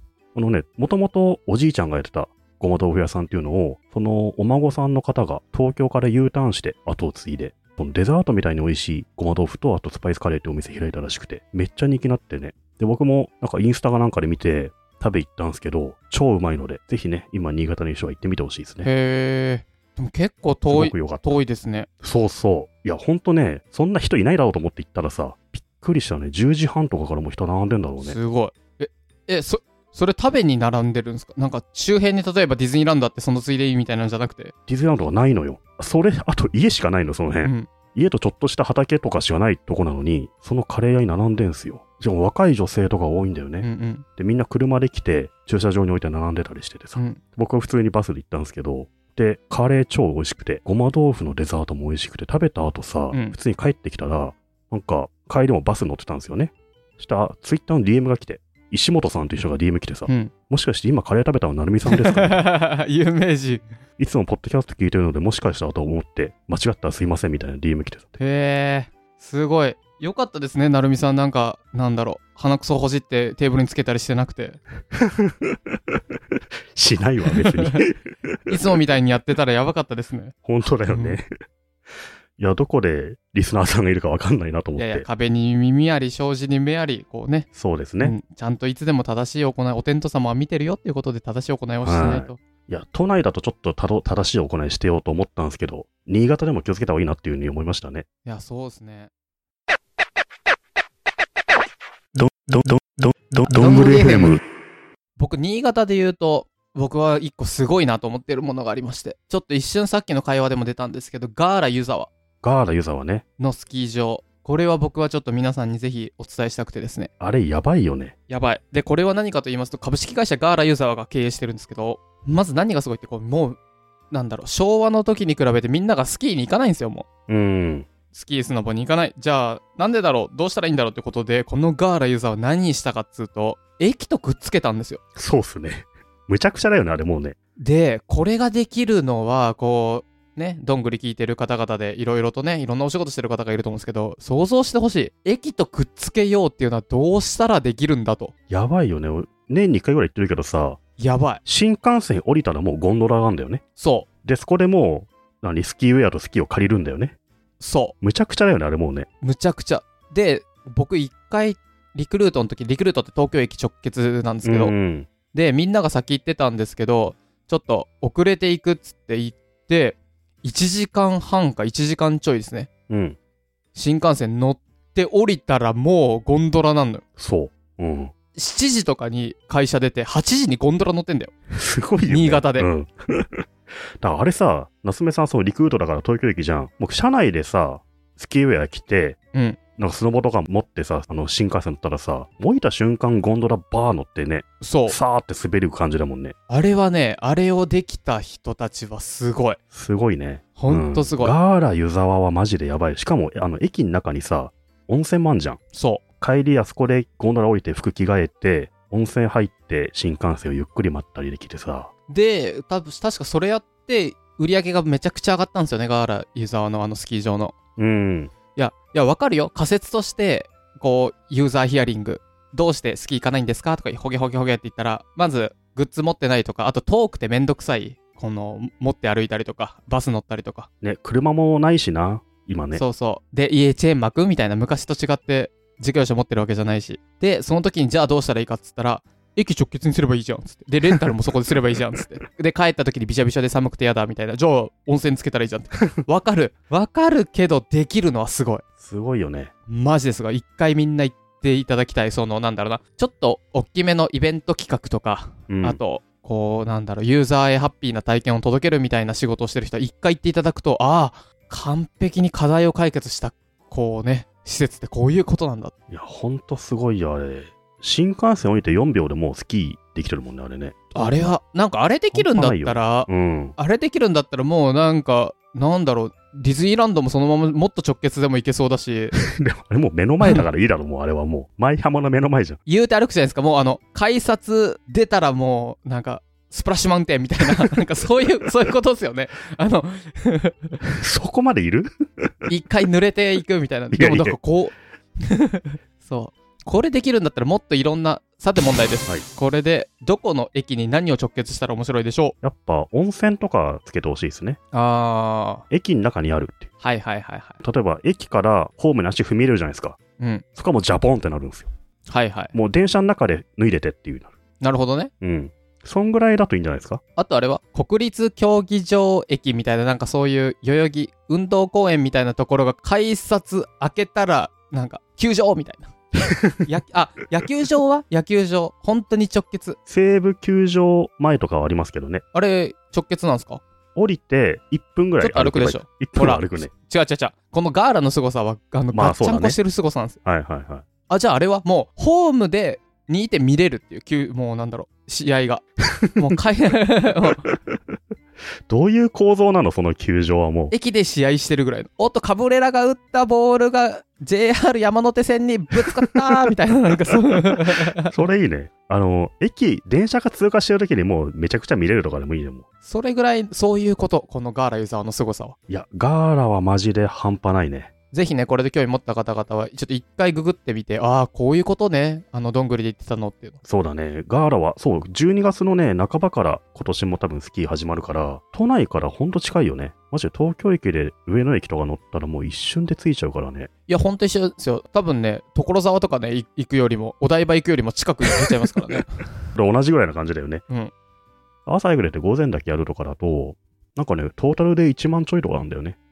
あのね、もともとおじいちゃんがやってたごま豆腐屋さんっていうのを、そのお孫さんの方が東京から U ターンして後を継いで、そのデザートみたいに美味しいごま豆腐とあとスパイスカレーってお店開いたらしくて、めっちゃ人気になってね。で、僕もなんかインスタかなんかで見て食べ行ったんですけど、超うまいので、ぜひね、今新潟の人は行ってみてほしいですね。へー。でも結構す遠ごいく。良かった。遠いですね。そうそう。いや、ほんとね、そんな人いないだろうと思って行ったらさ、びっくりしたね。10時半とかからもう人並んでんだろうね。すごい。え、え、そ、それ食べに並んでるんですかなんか周辺に例えばディズニーランドあってそのついでいいみたいなんじゃなくて。ディズニーランドがないのよ。それ、あと家しかないの、そのう辺。ん。家とちょっとした畑とかしかないとこなのに、そのカレー屋に並んでんすよ。しかも若い女性とか多いんだようね。んうん。で、みんな車で来て、駐車場に置いて並んでたりしててさ。うん僕は普通にバスで行ったんですけど、で、カレー超美味しくて、ごま豆腐のデザートも美味しくて、食べた後さ、うん普通に帰ってきたら、なんか、帰りもバス乗ってたんですよね。そしたら、ツイッターの DM が来て、石本さんという人が DM 来てさ、うん。もしかして今カレー食べたのはなるみさんで すか、ね、有名人。いつもポッドキャスト聞いてるので、もしかしたらと思って、間違ったらすいませんみたいな DM 来てたって。へえすごいよかったですねなるみさんなんかなんだろう鼻くそほじってテーブルにつけたりしてなくてしないわ、別に。いつもみたいにやってたらやばかったですね本当だよ ね。いや、どこでリスナーさんがいるかわかんないなとい思って。やいや壁に耳あり障子に目ありこうねそうですね。ういんちゃんといつでも正しい行いお天道様は見てるよっていうことで正しい行いをしないと、や、都内だとちょっとたど正しい行いしてようと思ったんですけど、新潟でも気をつけた方がいいなっていうふうに思いましたね。いやそうですねど、ど、ど、ど、どんぐり FM。僕新潟で言うと僕は一個すごいなと思ってるものがありましてちょっと一瞬さっきの会話でも出たんですけどガーラ湯沢ガーラユーザーはね。のスキー場これは僕はちょっと皆さんにぜひお伝えしたくてですね。あれ、やばいよね。やばい。で、これは何かと言いますと、株式会社ガーラユーザーが経営してるんですけど、まず何がすごいって、こう、もう、なんだろう、昭和の時に比べてみんながスキーに行かないんですよ、もう。うん。スキースノボに行かない。じゃあ、なんでだろうどうしたらいいんだろうってことで、このガーラユーザーは何したかっつうと、駅とくっつけたんですよ。そうっすね。むちゃくちゃだよね、あれもうね。で、これができるのは、こう、ね、どんぐり聞いてる方々で、いろいろとね、いろんなお仕事してる方がいると思うんですけど、想像してほしい。駅とくっつけようっていうのはどうしたらできるんだと。やばいよね。年に1回ぐらい言ってるけどさ、やばい。新幹線降りたらもうゴンドラなんだよね。そう、で、そこでもう、何、スキーウェアとスキーを借りるんだよね。そむちゃくちゃだよね、あれもうね。う。むちゃくちゃ。で、僕一回、リクルートの時、リクルートって東京駅直結なんですけど、うん。で、みんなが先行ってたんですけど、ちょっと遅れていくっつって行って、1時間半か1時間ちょいですね。うん。新幹線乗って降りたらもうゴンドラなんのよ。そう。うん。 7時とかに会社出て、8時にゴンドラ乗ってんだよ。すごいよね。新潟でうん。 だからあれさ、夏目さん、そのリクルートだから東京駅じゃん。もう車内でさ、スキーウェア着て、うんなんかスノボとか持ってさ、あの新幹線乗ったらさ、降りた瞬間ゴンドラバー乗ってね、そう。さーって滑る感じだもんね。あれはね、あれをできた人たちはすごい。すごいね。ほんとすごい。うんガーラ湯沢はマジでやばい。しかも、あの、駅の中にさ、温泉もあんじゃん。そう。帰りあそこでゴンドラ降りて服着替えて、温泉入って新幹線をゆっくり待ったりできてさ、で、多分確かそれやって、売り上げがめちゃくちゃ上がったんですよね、ガーラ湯沢のあのスキー場の。うん、いや、いや、わかるよ。仮説として、こう、ユーザーヒアリング、どうしてスキー行かないんですかとか、ほげほげほげって言ったら、まず、グッズ持ってないとか、あと遠くてめんどくさい、この、持って歩いたりとか、バス乗ったりとか、ね、車もないしな、今ね。そうそう。で、家チェーン巻くみたいな、昔と違って、事業者持ってるわけじゃないし。で、その時に、じゃあどうしたらいいかっつったら、駅直結にすればいいじゃんっつって。で、レンタルもそこですればいいじゃんっつって。で、帰った時にびしゃびしゃで寒くてやだみたいな。じゃあ、温泉つけたらいいじゃんって。わかる。わかるけど、できるのはすごい。すごいよね。マジですが、一回みんな行っていただきたい、その、なんだろうな、ちょっと大きめのイベント企画とか、うん、あと、こう、なんだろう、ユーザーへハッピーな体験を届けるみたいな仕事をしてる人は、一回行っていただくと、ああ、完璧に課題を解決した、こうね、施設ってこういうことなんだ。いや、ほんとすごいよ、あれ。新幹線降りて4秒でもうスキーできてるもんね、あれね。あれは、なんかあれできるんだったら、うん。 あれできるんだったらもうなんか、なんだろう、ディズニーランドもそのままもっと直結でも行けそうだし、 でも、あれもう目の前だからいいだろ、もうあれはもう。舞浜の目の 前じゃん。言うて歩くじゃないですかもうあの改札出たらもうなんかスプラッシュマウンテンみたいな なんかそういうそういうことですよねあのそこまでいる一回濡れていくみたいないやでいもやなんかこう そうこれできるんだったらもっといろんなさて問題です、はいこれでどこの駅に何を直結したら面白いでしょやっぱ温泉とかつけてほしいですね。うあ駅の中にあるっていう。ーはいはいはいは例えば、駅からホームに足踏み入れるじゃないですか。いうんそこはもうジャポンってなるんですよ。はいはいもう電車の中で脱いでてっていうなる。なるほどねうん。そんぐらいだといいんじゃないですかあとあれは国立競技場駅みたいななんかそういう代々木運動公園みたいなところが改札開けたらなんか球場みたい なやあ野球場は野球場本当に直結西武球場前とかはありますけどね。あれ直結なんですか降りて1分ぐらいちょっと歩くでしょ。 1分ぐらい歩くね。違う違う違うこのガーラの凄さはあの、まあガッチャそンうだコねしてる凄さなんですよはいはいはい。あじゃああれはもうホームでにいて見れるっていう球もうなんだろう試合 がもうかいもうどういう構造なのその球場はも駅で試合してるぐらいの。おっと、カブレラが打ったボールが JR 山手線にぶつかったーみたいな、なんか そう。う。それいいね。あの、駅、電車が通過してる時にもうめちゃくちゃ見れるとかでもいいねもう。それぐらい、そういうこと、このガーラユーザーの凄さは。いや、ガーラはマジで半端ないね。ぜひね、これで興味持った方々は、ちょっと一回ググってみて、ああ、こういうことね、あの、どんぐりで言ってたのっていうの。そうだね。ガーラは、そう、12月のね、半ばから今年も多分スキー始まるから、都内からほんと近いよね。マジで東京駅で上野駅とか乗ったらもう一瞬で着いちゃうからね。いや、ほんと一緒ですよ。多分ね、所沢とかね、い行くよりも、お台場行くよりも近くに行っちゃいますからね。これ同じぐらいな感じだよね。うん。朝ぐらいで午前だけやるとかだと、なんかね、トータルで1万ちょいとかなんだよね。